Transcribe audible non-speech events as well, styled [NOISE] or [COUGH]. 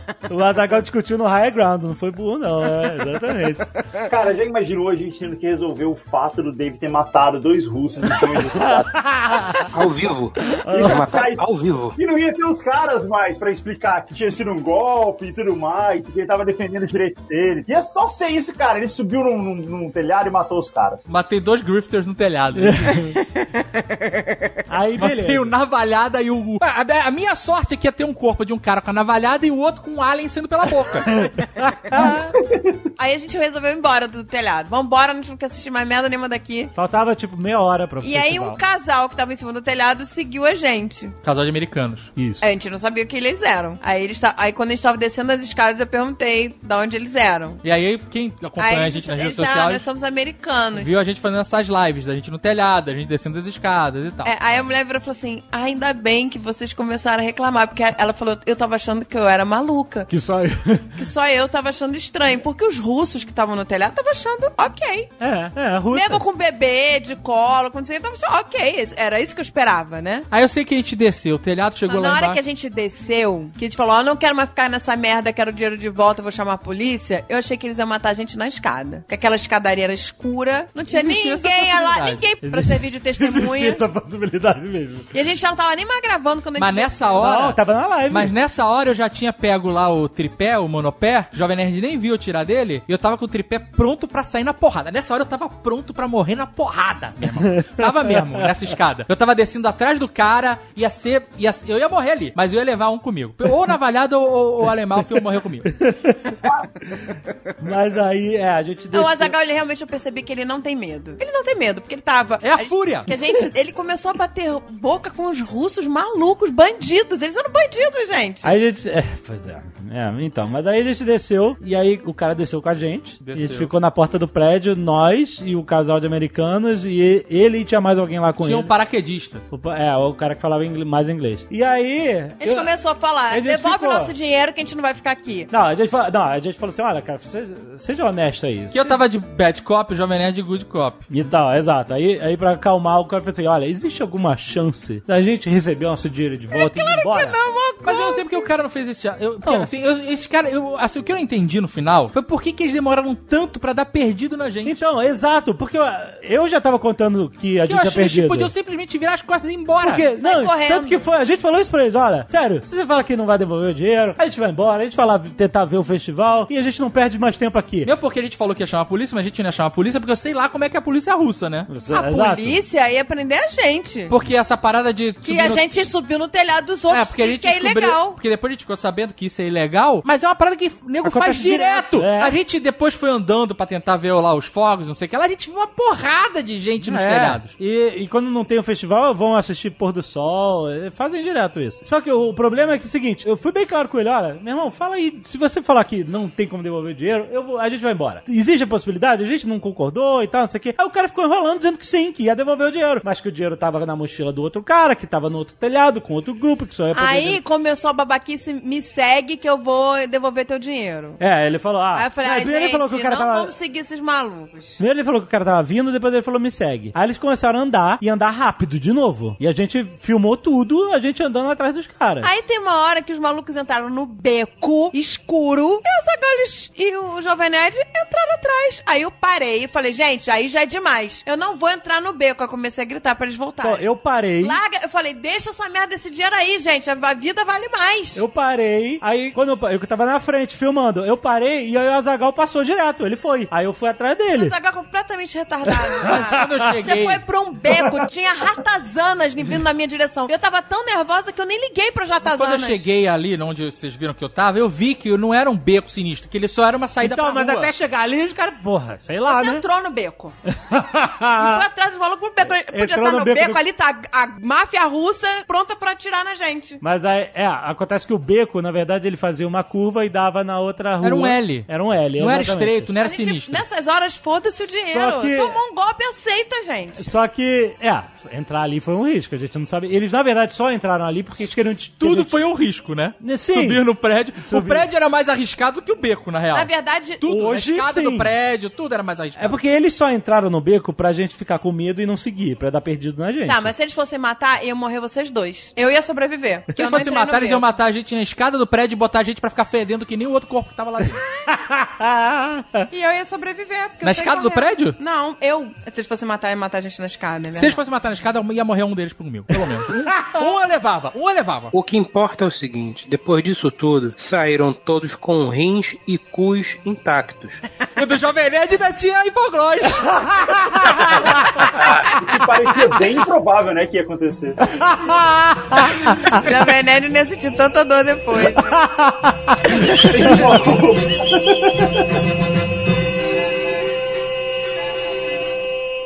O Azagal discutiu no higher ground, não foi burro, não. É, exatamente. É. Cara, já imaginou a gente tendo que resolver o fato do Dave ter matado dois russos em cima [LAUGHS] de um telhado? Ao vivo. Isso Mas tá faz- Ao vivo. E não ia ter os caras mais pra explicar que tinha sido um golpe e tudo mais, que ele tava defendendo o direito dele. Ia só ser isso, cara. Ele subiu num, num- num telhado e matou os caras. Matei dois grifters no telhado. [LAUGHS] Aí, Matei beleza. o navalhada e o. A, a- a minha sorte é que ia ter um corpo de um cara com a navalhada e o outro com um alien saindo pela boca. Aí a gente resolveu ir embora do telhado. Vambora, não tinha que assistir mais merda nenhuma daqui. Faltava, tipo, meia hora pra E é aí um casal que tava em cima do telhado seguiu a gente. [LAUGHS] Casal de americanos. Isso. A gente não sabia o que eles eram. Aí, eles ta- aí quando a gente tava descendo as escadas, eu perguntei de onde eles eram. E aí, quem Aí acompanha a gente nas redes eles falaram, ah, nós sociais somos americanos. viu a gente fazendo essas lives, da gente no telhado, a gente descendo as escadas e tal. É, aí eu mulher virou e falou assim: ainda bem que vocês começaram a reclamar, porque ela falou, eu tava achando que eu era maluca. Que só. Que só eu tava achando estranho, porque os russos que estavam no telhado estavam achando ok. É, é, russa. Nego com bebê de colo, quando você tava achando ok, era isso que eu esperava, né? Aí eu sei que a gente desceu, o telhado chegou Mas na lá hora embaixo. que a gente desceu, que a gente falou, ó, não quero mais ficar nessa merda, quero dinheiro de volta, vou chamar a polícia, eu achei que eles iam matar a gente na escada. Que aquela escadaria era escura, não tinha Existia essa ninguém lá, possibilidade. ninguém pra ser vídeo [LAUGHS] Existia [LAUGHS] testemunha. essa possibilidade mesmo. E a gente não tava nem mais gravando quando a gente Mas nessa hora. Mas nessa hora eu já tinha pego lá o tripé, o monopé. O Jovem Nerd nem viu eu tirar dele. E eu tava com o tripé pronto pra sair na porrada. Nessa hora eu tava pronto pra morrer na porrada, meu irmão. tava mesmo, nessa escada. Eu tava descendo atrás do cara, ia ser. Ia, eu ia morrer ali, mas eu ia levar um comigo. Ou navalhada ou, ou o Alemalfi morreu comigo. Mas aí, é, a gente Não, desceu. o Azagal, ele realmente eu percebi que ele não tem medo. Ele não tem medo, porque ele tava. É a fúria. Que a gente, ele começou a bater boca com os russos malucos, bandidos. Eles eram bandidos, gente. Aí a gente. É, pois é. É, então, mas aí a gente desceu, e aí o cara desceu com a gente. E a gente ficou na porta do prédio, nós e o casal de americanos, e ele e tinha mais alguém lá com Tinha um ele. paraquedista. O- É, o cara que falava ingl- mais inglês. E aí. A gente eu- começou a falar: a gente devolve ficou- o nosso dinheiro que a gente não vai ficar aqui. Não, a gente falou, não, a gente falou assim: olha, cara, seja, seja honesto aí. Que eu tava de bad cop, o Jovem Nerd de good cop. E tal, exato. Aí, aí pra acalmar, o cara falou assim: olha, existe alguma chance da gente receber nosso dinheiro de volta e ir embora? Mas eu É não sei porque o cara não fez esse. Eu, porque, assim, eu- esse cara, eu, assim, o que eu não entendi no final foi por que, que eles demoraram tanto pra dar perdido na gente. Então, exato, porque eu, eu já tava contando que a Que gente tinha eu achei que eles perdido. tipo, podiam simplesmente virar as costas e ir embora. Porque, não, tanto que foi, a gente falou isso pra eles, olha, sério, se você fala que não vai devolver o dinheiro, a gente vai embora, a gente vai lá tentar ver o festival e a gente não perde mais tempo aqui. Não porque a gente falou que ia chamar a polícia, mas a gente não ia chamar a polícia porque eu sei lá como é que é a polícia russa, né? A polícia ia prender a gente. Porque essa parada de. Que a subir no- gente subiu no telhado dos outros, É, porque a gente que é descobriu- ilegal. Porque depois a gente ficou sabendo que isso é ilegal, mas é uma parada que o nego Acontece faz direto. direto, é. A gente depois foi andando pra tentar ver lá os fogos, não sei o que lá, a gente viu uma porrada de gente nos É, telhados. E, e quando não tem o festival, vão assistir pôr do sol, eh, fazem direto isso. Só que o, o problema é que é o seguinte, eu fui bem claro com ele, olha, meu irmão, fala aí, se você falar que não tem como devolver o dinheiro, eu vou- a gente vai embora. Existe a possibilidade, a gente não concordou e tal, não sei o quê. Aí o cara ficou enrolando dizendo que sim, que ia devolver o dinheiro, mas que o dinheiro tava na mochila do outro cara, que tava no outro telhado, com outro grupo, que só ia poder... Aí começou a babaquice, me segue que eu vou devolver teu dinheiro. É, ele falou, ah... Aí eu falei, Aí ah, primeiro gente, ele falou que o cara não tava... vamos seguir esses malucos. Primeiro ele falou que o cara tava vindo, depois ele falou, me segue. Aí eles começaram a andar e andar rápido de novo. E a gente filmou tudo, a gente andando atrás dos caras. Aí tem uma hora que os malucos entraram no beco escuro e os agalos e o Jovem Nerd entraram atrás. Aí eu parei e falei, gente, aí já é demais. Eu não vou entrar no beco. Aí comecei a gritar pra eles Pô, voltarem. eu parei. Larga, eu falei, deixa essa merda desse dinheiro aí, gente. A a vida vale mais. Eu parei, aí quando eu, pa- eu tava na frente filmando, eu parei e aí o Azagal passou direto, ele foi. Aí eu fui atrás dele. Os agalos é completamente [LAUGHS] retardados. Mas quando eu Você cheguei- foi pra um beco, tinha ratazanas vindo na minha direção. Eu tava tão nervosa que eu nem liguei pras ratazanas. Quando eu cheguei ali, onde vocês viram que eu tava, eu vi que não era um beco sinistro, que ele só era uma saída Então, pra mas rua. até chegar ali, os caras, porra, sei lá, Você né? [LAUGHS] entrou no beco. Foi atrás dos malucos pro beco. É, Podia Entrou estar no no, beco beco, do- ali, tá a a máfia russa pronta pra atirar na gente. Mas aí, é, acontece que o beco, na verdade, ele fazia uma curva e dava na outra rua. Era um L. Era um L, Não era exatamente. estreito, né? não era A gente, sinistro. Nessas horas, foda-se o dinheiro. Só que- Tomou um golpe, aceita, gente. Só que, é, entrar ali foi um risco, a gente não sabe. Eles, na verdade, só entraram ali porque eles queriam... Tudo foi um risco, né? Sim. Subir no prédio. Subir. O prédio era mais arriscado que o beco, na real. Na verdade, tudo, Hoje, a escada sim. do prédio, tudo era mais arriscado. É porque eles só entraram no beco pra gente ficar com medo e não seguir, pra dar perdido na gente. Tá, mas se eles fossem matar, iam morrer vocês dois. Eu ia sobreviver. porque Se eu eles não fossem entrei no matar, eles beco. iam matar a gente na escada do prédio e botar a gente pra ficar fedendo que nem o outro corpo que tava lá [LAUGHS] dentro. Ah, E eu ia sobreviver. Porque Na eu saí escada do correndo. prédio? Não, eu. Se eles fossem matar, ia matar a gente na escada. É Se eles verdade. fossem matar na escada, ia morrer um deles comigo, pelo [LAUGHS] menos. Um, um eu levava, um eu levava. O que importa é o seguinte: depois disso tudo, saíram todos com rins e cus intactos. O do Jovem Nerd ainda tinha [LAUGHS] hipoglós. E parecia bem improvável, né, que ia acontecer. Jovem Nerd não ia sentir tanta dor depois. [LAUGHS]